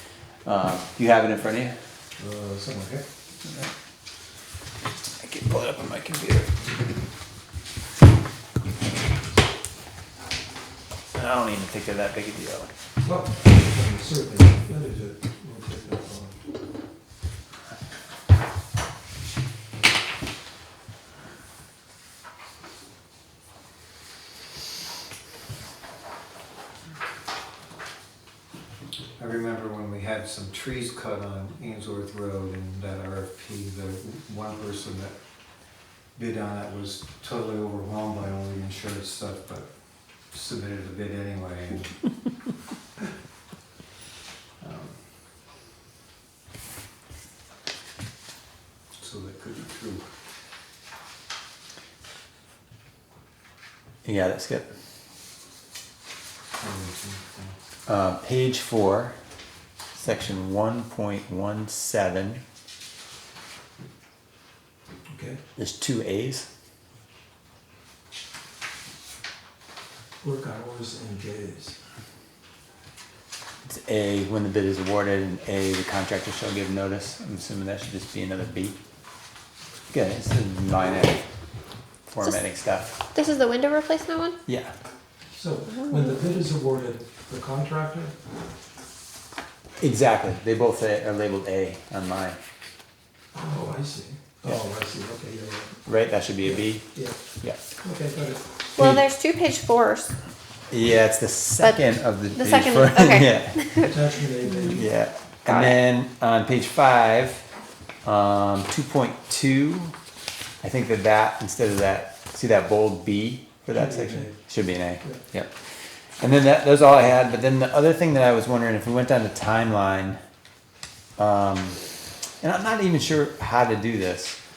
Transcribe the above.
uh, you have it in front of you? Uh, somewhere here. I can pull it up on my computer. I don't even think they're that big a deal. Well, um, certainly, that is it. We'll take that one. I remember when we had some trees cut on Ainsworth Road and that RFP, the one person that bid on it was totally overwhelmed by all the insurance stuff, but submitted a bid anyway. and, um, So that could be true. Yeah, that's good. Probably true, yeah. Uh, page four, section one point one seven, Okay, there's two A's. work hours and days. It's A, when the bid is awarded, and A, the contractor shall give notice. I'm assuming that should just be another B. Good, it's the nine A formatting stuff. This is the window replacement one? Yeah, So when the bid is awarded, the contractor, exactly. They both say- are labeled A on mine, oh, I see. Oh, I see, okay, you're right. right? That should be a B? Yeah, Yeah. okay, got it. Well, Page- there's two page fours. Yeah, it's the second of the. the page second four. one, okay. Yeah. Attachment A, maybe. Yeah, Got and it. then on page five, um, two point two, I think that that instead of that, see that bold B for that Should be an section A. should be an A. Yeah. Yep. And then that that's all I had. But then the other thing that I was wondering if we went down the timeline, um, and I'm not even sure how to do this,